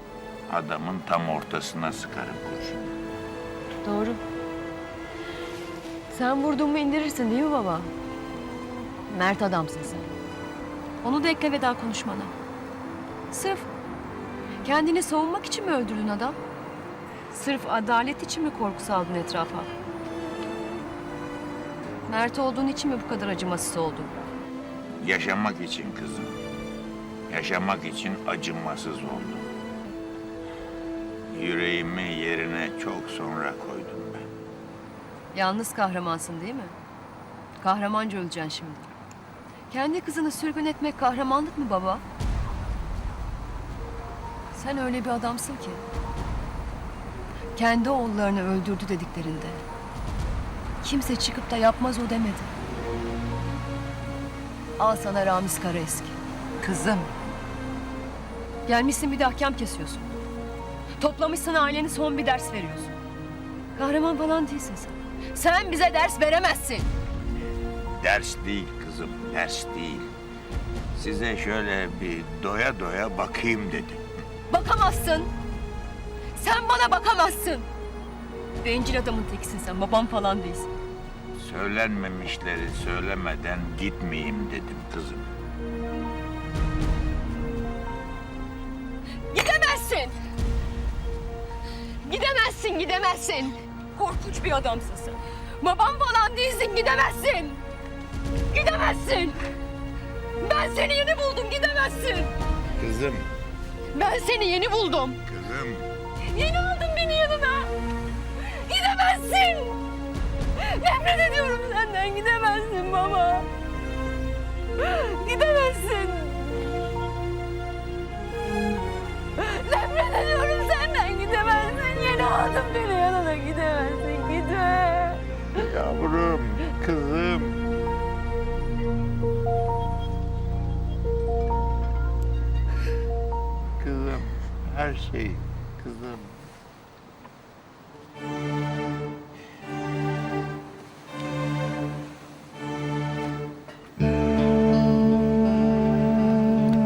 adamın tam ortasına sıkarım kurşunu. Doğru. Sen vurdun mu indirirsin değil mi baba? Mert adamsın sen. Onu da ekle veda konuşmana. Sırf kendini savunmak için mi öldürdün adam? Sırf adalet için mi korku saldın etrafa? Mert olduğun için mi bu kadar acımasız oldun? Yaşamak için kızım. Yaşamak için acımasız oldum. Yüreğimi yerine çok sonra koydum ben. Yalnız kahramansın değil mi? Kahramanca öleceksin şimdi. Kendi kızını sürgün etmek kahramanlık mı baba? Sen öyle bir adamsın ki. Kendi oğullarını öldürdü dediklerinde. Kimse çıkıp da yapmaz o demedi. Al sana Ramiz Karaeski. Kızım, Gelmişsin bir de ahkam kesiyorsun. Toplamışsın aileni son bir ders veriyorsun. Kahraman falan değilsin sen. Sen bize ders veremezsin. Ders değil kızım, ders değil. Size şöyle bir doya doya bakayım dedim. Bakamazsın. Sen bana bakamazsın. Bencil adamın tekisin sen. Babam falan değilsin. Söylenmemişleri söylemeden gitmeyeyim dedim kızım. Gidemezsin. Gidemezsin, gidemezsin. Korkunç bir adamsın sen. Babam falan değilsin, gidemezsin. Gidemezsin. Ben seni yeni buldum, gidemezsin. Kızım, Ben seni yeni buldum. kızım. Yeni aldın beni yanına. Gidemezsin. Nefret ediyorum senden. Gidemezsin baba. Gidemezsin. Yavrum, kızım. Kızım, her şey kızım.